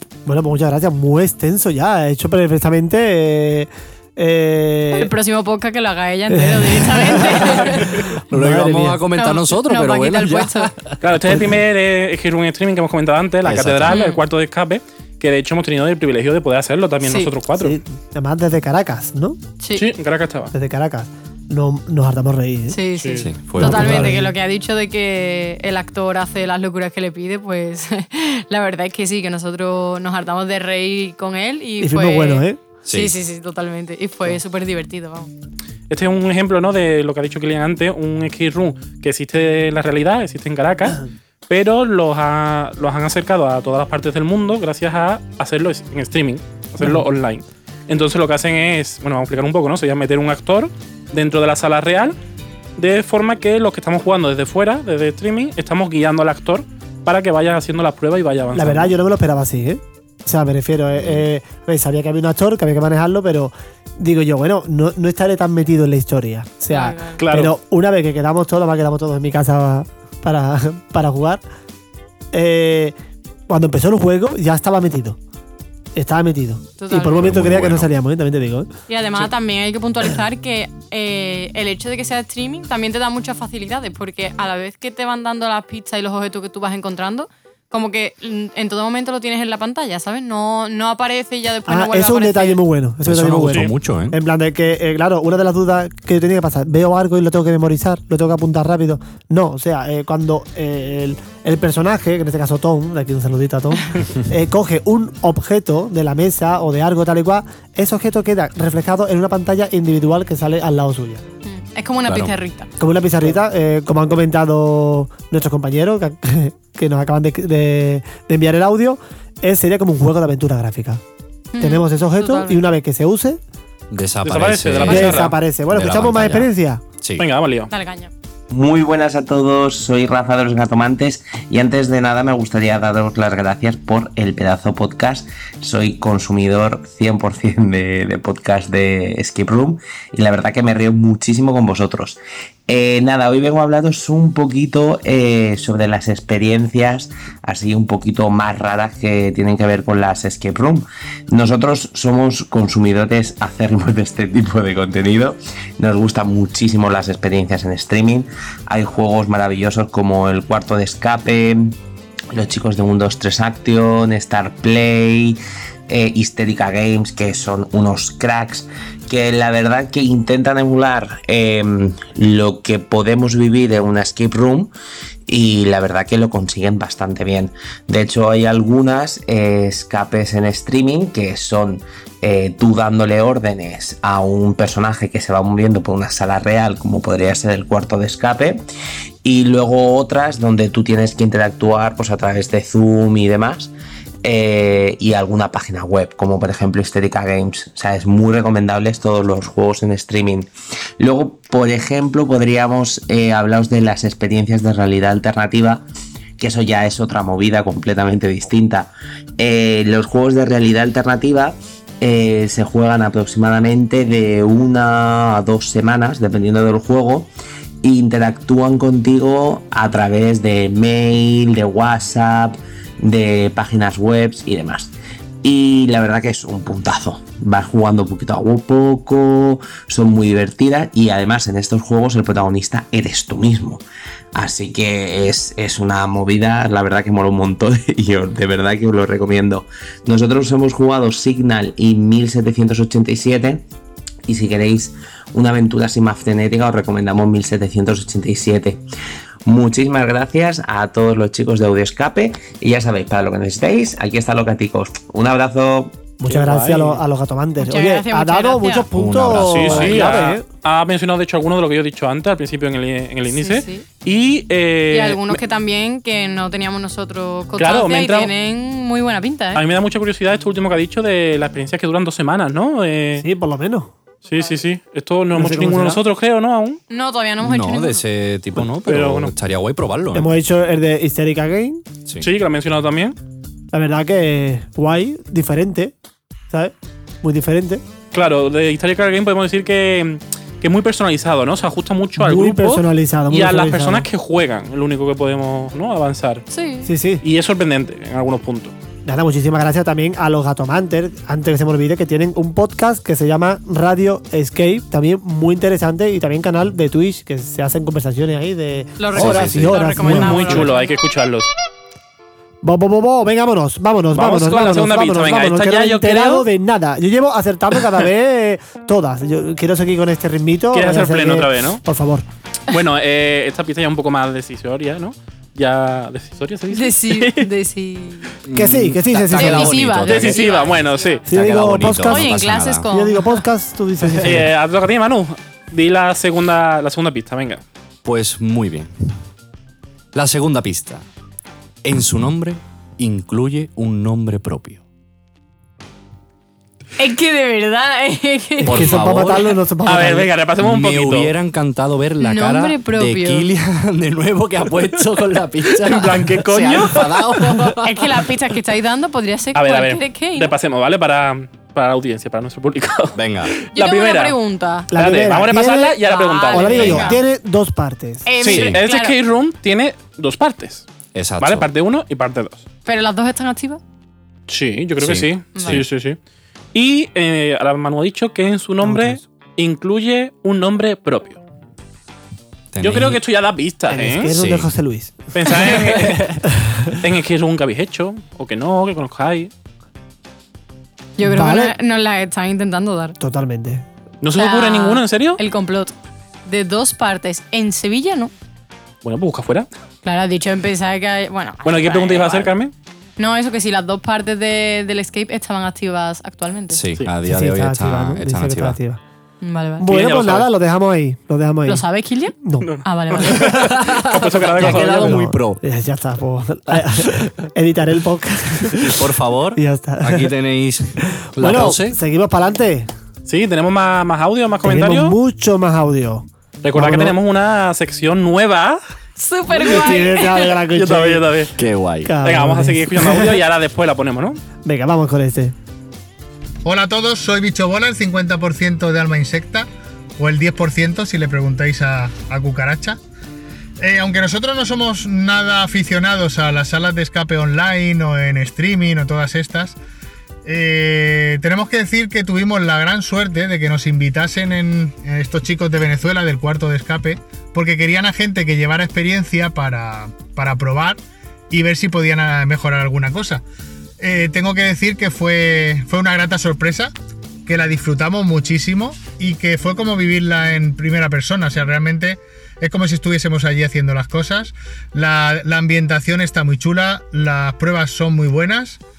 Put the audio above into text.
Bueno, pues muchas gracias. Muy extenso ya. He hecho perfectamente eh, Eh, El próximo podcast que lo haga ella entero Eh, directamente. No lo Madre íbamos mía. a comentar No, nosotros, nos va pero a bueno, quitar el ya. puesto. Claro, este es el primer eh, escape room streaming que hemos comentado antes, la Exacto. catedral, el cuarto de escape, que de hecho hemos tenido el privilegio de poder hacerlo también Sí. nosotros cuatro. sí, Sí, además, desde Caracas, ¿no? Sí. en Caracas estaba. Desde Caracas. No, nos hartamos reír. ¿eh? Sí, sí. Sí, fue Totalmente, brutal. que lo que ha dicho de que el actor hace las locuras que le pide, pues la verdad es que sí, que nosotros nos hartamos de reír con él y, Y fue fuimos buenos, ¿eh? Sí, Sí. sí, sí, totalmente. Y fue súper divertido, vamos. Este es un ejemplo ¿no? de lo que ha dicho Kilian antes, un escape room que existe en la realidad, existe en Caracas, pero los, ha- los han acercado a todas las partes del mundo gracias a hacerlo en streaming, hacerlo online. Entonces lo que hacen es, bueno, vamos a explicar un poco, ¿no? Sería meter un actor dentro de la sala real, de forma que los que estamos jugando desde fuera, desde streaming, estamos guiando al actor para que vaya haciendo las pruebas y vaya La avanzando. verdad, yo no me lo esperaba así, ¿eh? O sea, me refiero, eh, eh, a ver, sabía que había un actor, que había que manejarlo, pero digo yo, bueno, no, no estaré tan metido en la historia. O sea, Claro, claro. Claro. pero una vez que quedamos todos, además quedamos todos en mi casa para, para jugar, eh, cuando empezó el juego ya estaba metido. Estaba metido. Y por Totalmente. un momento Muy creía que bueno. no salíamos, ¿eh? también te digo. ¿eh? Y además también hay que puntualizar que eh, el hecho de que sea streaming también te da muchas facilidades, porque a la vez que te van dando las pistas y los objetos que tú vas encontrando, como que mm, en todo momento lo tienes en la pantalla, ¿sabes? No, no aparece y ya después no Ah, vuelve eso es a un aparecer. detalle muy bueno. Eso, es un Eso detalle nos muy gustó bueno. mucho, ¿eh? En plan de que, eh, claro, una de las dudas que yo tenía que pasar, veo algo y lo tengo que memorizar, lo tengo que apuntar rápido. No, o sea, eh, cuando eh, el, el personaje, que en este caso Tom, de aquí un saludito a Tom, eh, coge un objeto de la mesa o de algo tal y cual, ese objeto queda reflejado en una pantalla individual que sale al lado suya. Mm, Es como una Claro. pista rita. Como una pizarrita, eh, como han comentado nuestros compañeros que, que nos acaban de, de- de enviar el audio, eh, sería como un juego de aventura gráfica. Tenemos ese objeto y totalmente. una vez que se use, Desaparece. de la pantalla. desaparece. Bueno, De la escuchamos más pantalla. experiencia. Sí. Venga, vamos al lío. Dale caña. Muy buenas a todos, soy Rafa de los Gatomantes y antes de nada me gustaría daros las gracias por el pedazo podcast. Soy consumidor 100% de, de podcast de Skip Room y la verdad que me río muchísimo con vosotros. Eh, nada, hoy vengo a hablaros un poquito eh, sobre las experiencias así un poquito más raras que tienen que ver con las Escape Room. Nosotros somos consumidores acérrimos de este tipo de contenido. Nos gustan muchísimo las experiencias en streaming. Hay juegos maravillosos como El Cuarto de Escape, los chicos de Windows 3 Action, Star Play, eh, Hysterica Games, que son unos cracks, que la verdad que intentan emular eh, lo que podemos vivir en una escape room y la verdad que lo consiguen bastante bien. De hecho, hay algunas eh, escapes en streaming que son eh, tú dándole órdenes a un personaje que se va moviendo por una sala real, como podría ser el cuarto de escape, y luego otras donde tú tienes que interactuar pues, a través de Zoom y demás. eh, y alguna página web, como por ejemplo Hysterica Games. O sea, es muy recomendables todos los juegos en streaming. Luego, por ejemplo, podríamos eh, hablaros de las experiencias de realidad alternativa, que eso ya es otra movida completamente distinta. Eh, los juegos de realidad alternativa eh, se juegan aproximadamente de una a dos semanas, dependiendo del juego, e interactúan contigo a través de mail, de WhatsApp, de páginas web y demás. Y la verdad que es un puntazo. Vas jugando poquito a poco, son muy divertidas y además en estos juegos el protagonista eres tú mismo. Así que es, es una movida, la verdad que mola un montón y yo de verdad que os lo recomiendo. Nosotros hemos jugado Signal y 1787. Y si queréis una aventura sin más frenética, os recomendamos 1787. Muchísimas gracias a todos los chicos de Audio Escape. Y ya sabéis, para lo que necesitéis, aquí están los gaticos. Un abrazo. Muchas Qué guay. gracias a los, a los gatomantes. Muchas Oye, gracias, ha muchas dado gracias. muchos Un puntos. abrazo. Sí, sí, clave, ¿eh? ha, ha mencionado de hecho algunos de lo que yo he dicho antes, al principio en el, en el Sí, índice. sí. Y, eh, y algunos que también que no teníamos nosotros constancia Claro, me ha y entrado- tienen muy buena pinta, ¿eh? A mí me da mucha curiosidad esto último que ha dicho de las experiencias que duran dos semanas, ¿no? Eh, Sí, por lo menos. sí, sí, sí. Esto no, hemos sé hecho cómo ninguno de será. nosotros, creo, ¿no? Aún. No, todavía no hemos hecho No, ninguno. de ese tipo no, pero, Pero bueno. estaría guay probarlo. ¿eh? Hemos hecho el de Hysterica Game. Sí. Sí, que lo ha mencionado también. La verdad que guay, diferente, ¿sabes? Muy diferente. Claro, de Historical Game podemos decir que, que es muy personalizado, ¿no? Se ajusta mucho al muy grupo personalizado. muy y a las personalizado. personas que juegan, lo único que podemos ¿no? avanzar. Sí. Sí, sí. Y es sorprendente en algunos puntos. Nada, muchísimas gracias también a los gatomanters, antes que se me olvide, que tienen un podcast que se llama Radio Escape, también muy interesante, y también canal de Twitch, que se hacen conversaciones ahí de Lo horas recomendamos, y lo horas. Muy, recomendamos. muy chulo, hay que escucharlos. Bo, bo, bo, bo, venga, vámonos, vámonos, Vamos vámonos. con la vámonos, segunda vámonos, pista, venga, vámonos, esta que ya no he yo enterado creo- de nada. Yo llevo acertando cada vez eh, todas. Yo quiero seguir con este ritmito. Quieres vaya a hacer ser pleno que- otra vez, ¿no? Por favor. Bueno, eh, esta pista ya es un poco más decisoria, ¿no? Ya. ¿Decisoria se dice? De sí, de sí. Que sí, que sí, Mm, sí, sí, Te- te ha sí. Decisiva, quedado bonito, te ha quedado- Decisiva, bueno, sí. Sí, te ha digo, quedado bonito, podcast. no Oye, en pasa clases nada. con- Yo digo podcast, tú dices. sí, sí. Eh, haz lo que a ti, Manu. Di la segunda, la segunda pista, venga. Pues muy bien. La segunda pista. En su nombre incluye un nombre propio. Es que de verdad. Es que... Por que son para favor. matarlo, no son para A ver, matarlo. venga, repasemos un Me poquito. hubiera encantado ver la cara Nombre propio. de Kilian de nuevo que ha puesto con la pizza. En plan, ¿qué Se ha coño? enfadado. Es que las pistas que estáis dando podría ser A ver, a cualquier ver. skate, ¿no? Repasemos, ¿vale? Para, para la audiencia, para nuestro público. Venga. Yo la tengo primera. una pregunta. La Espérate, primera vamos a repasarla tiene- y ahora preguntamos. Os la digo yo, Venga. tiene dos partes. Eh, Sí, pero- el claro, Escape Room tiene dos partes. Exacto. ¿Vale? Parte 1 y parte 2. pero las dos están activas. Sí, yo creo que Sí, sí. Sí, sí. sí, sí. Y eh, ahora Manu ha dicho que en su nombre Otros. incluye un nombre propio. Yo Tenéis- creo que esto ya da pistas, El ¿eh? izquierdo Sí. de José Luis. Pensad en, en Escape Room que habéis hecho, o que no, que conozcáis. Yo creo Vale. que no- nos las están intentando dar. Totalmente. ¿No se os ocurre Ah, ninguno, en serio? El complot de dos partes en Sevilla, ¿no? Bueno, pues busca afuera. Claro, has dicho empezar que hay- Bueno, Bueno, ¿qué vale, pregunta ibas a hacer, vale. Carmen? No, eso que sí, las dos partes de- del escape estaban activas actualmente. Sí, Sí. a día Sí, sí, de hoy está está, activa, ¿no? Dice están que está activas. activa. Vale, vale. Bien, Bueno, ya pues lo nada, sabes. lo dejamos ahí. Lo dejamos ahí. ¿Lo sabes, Kilian? No. Ah, vale, vale. Has puesto cara de Ya ha cojo. quedado Pero- muy pro. Ya, ya está, pues. Editaré el podcast. Por favor, Y ya está. aquí tenéis la bueno, pose. seguimos para adelante. Sí, tenemos más, más audio, más Tenemos comentarios. mucho más audio. Recordad que Vámonos. tenemos una sección nueva. Súper Tiene guay. que haber gran Yo también, yo también. Qué guay. Cabrones. Venga, vamos a seguir escuchando audio y ahora después la ponemos, ¿no? Venga, vamos con este. Hola a todos, soy Bicho Bola, el 50% de Alma Insecta, o el 10% si le preguntáis a, a Cucaracha. Eh, aunque nosotros no somos nada aficionados a las salas de escape online o en streaming o todas estas, eh, tenemos que decir que tuvimos la gran suerte de que nos invitasen en eh, estos chicos de Venezuela del cuarto de escape, porque querían a gente que llevara experiencia para, para probar y ver si podían ah, mejorar alguna cosa. Eh, tengo que decir que fue, fue una grata sorpresa, que la disfrutamos muchísimo y que fue como vivirla en primera persona. O sea, realmente es como si estuviésemos allí haciendo las cosas. La, la ambientación está muy chula, las pruebas son muy buenas.